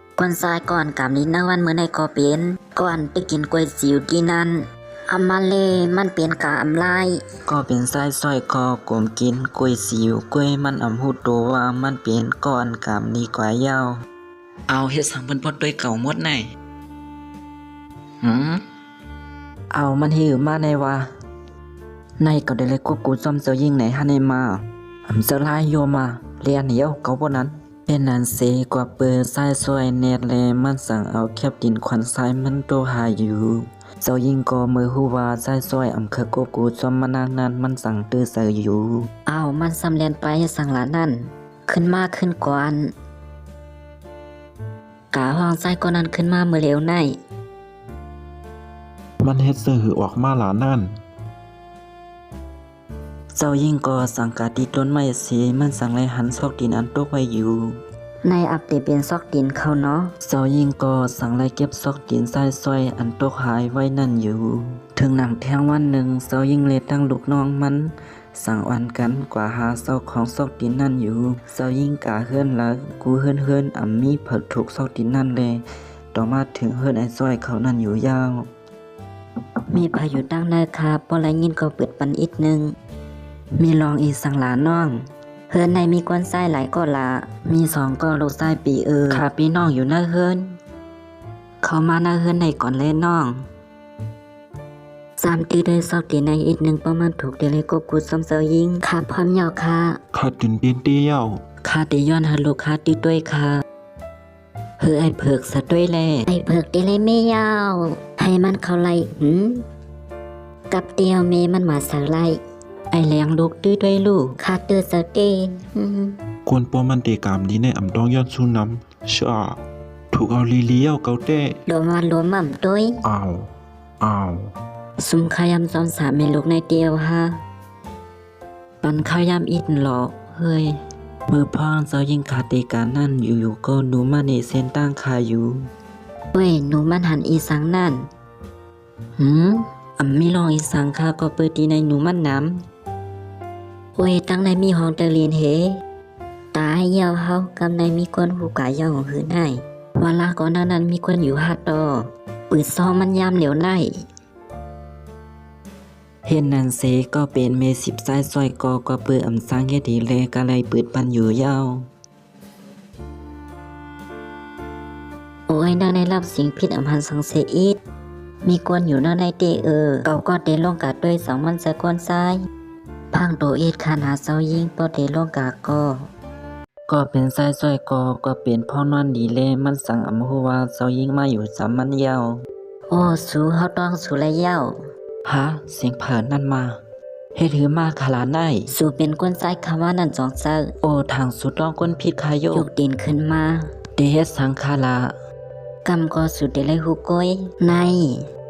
ก่อนซ้ายก่อนกำนี้นาวันเมื่อในก็เป็นก่อนไปกินกล้วยจิ๋วที่นั่นอามาเลมันเป็นกาอำลายก็เป็นไส้สร้อยคอกลมกินกล้วยสิวกล้วยมันอำหูตัวว่ามันเป็นก้อนกามนี้กว่ายาวเอาเฮ็ดสังเพิ่นพดด้วยเก่าหมดไหนหืม เอามันหิวมาในว่าในก็ได้เลยกูกูซ่อมเจ้ายิ่งไหนฮะในมาอำเจ้าลายโยมาเรียนเหนียวเก่าบ่นั้น เป็นนันเสกว่าเปิดไส้สวยเนตแลมันสั่งเอาแคบดินควันทรายมันโตหาอยู่เจ้ายิ่งก็มือหูว่าไส้ซอยอำเคอโกกูจอมมานางนั้นมันสั่งตื้อเสืออยู่อ้าวมันสำเร็จไปสั่งหลานั่น ขึ้นมาขึ้นก่อนกาห้องใจก่อนนั้นขึ้นมาเมื่อเร็วใน มันเฮ็ดเสื้อหือออกมาหลานั่น เจ้ายิ่งก็สังกาติต้นไม้สีมันสั่งไรหันซอกดินอันตกไว้อยู่ ในอับเตเป็นซอกดินเขาเนาะ เจ้ายิ่งก็สั่งไรเก็บซอกดินไส้ซอยอันตกหายไว้นั่นอยู่ ถึงหนังแทงวันหนึ่งเจ้ายิ่งเลยตั้งลูกน้องมันสั่งวันกันกว่าหาเสาของซอกดินนั่นอยู่เจ้ายิ่งกาเฮือนละกูเฮือนเฮือนอ่ำมีเผิกถูกซอกดินนั่นเลย ต่อมาถึงเฮือนไอ้ซอยเขานั่นอยู่ยาว มีพายุตั้งนาคาปอไรยินก็เปิดปันอีกหนึ่งมีรองอีสังหลาน้องเฮือนในมีกวนไส้หลายก็ละ มีสองก็ลูกไส้ปีเออขาพี่น้องอยู่หน้าเฮือน เขามาหน้าเฮือนในก่อนเลยน้องสามตีได้ซอกตีในอีกหนึ่งประมาณถูกเดเลยก็กูซ้ำเซายิงค่ะพร้อมเหยาค่ะข้าตินเตียนเตี้ยวคาติย้อนฮัลโหลคาติด้วยค่ะเฮือไอ้เผือกสะด้วยแลไอ้เผือกเดเลยไม่ยาว ให้มันเขาไล่หืมกับเตียวเมมันมาสาไล่ไอ้เลี้ยงลูกด้วยด้วยลูกคาเตือสเตหืมกวนปอมันเตกามดีในอำดองย้อนสู้น้ำชาถูกเอาลีเลี้ยวเกาเต้รวมวันรวมม่ำด้วยอ้าวอ้าวซุมขายำซ้อนสามเมลูกในเดียวฮะปันข้าวยามอิดหลอกเฮ้ยเมื่อพ่อเจ้ายิงขาตีการนั่นอยู่ๆก็หนูมาในเส้นตั้งคาอยู่เว้ยหนูมันหันอีสังนั่น หืมอำมีลองอีสังค่าก็เปิดดีในหนูมันน้ำเว้ยตั้งในมีห้องเตอรีนเฮตาให้เยี่ยวเฮากำในมีคนหูกายเยี่ยวของหืนให้วาลาก่อนหน้านั้นมีคนอยู่ฮัดดอปืดซองมันยามเหลียวไล่เห็นนันเซก็เป็นเมสิบสายซอยกอก็เปิดอำสังเฮ็ดดีเลยก็เลยเปิดปันอยู่ยาวโอ้ยนางในรับเสียงพิษอำพันสังเสอีด มีกวนอยู่นางในเตเออเก่าก็เดนลงกาด้วยสองมันสะกวนซ้ายพังโตเอ็ดคานาเซายิงปอเดนลงกาก็ก็เป็นสายซอยกอก็เป็นพ่อนอนดีเลยมันสั่งอำฮูว่าเจ้ายิงมาอยู่สามมันยาวโอ้สูเฮาต้องสูและเย้าฮะเสียงเผินนั่นมาเฮ็ดหือมาขลาดได้สูเป็นกวนซ้ายคำว่านั่นจองเซอโอ้ทางสุดต้องก้นพิษคายโยยกดินขึ้นมาเดเฮ็ดสังคาลา กำก็สุดเดเลยหูก้อยใน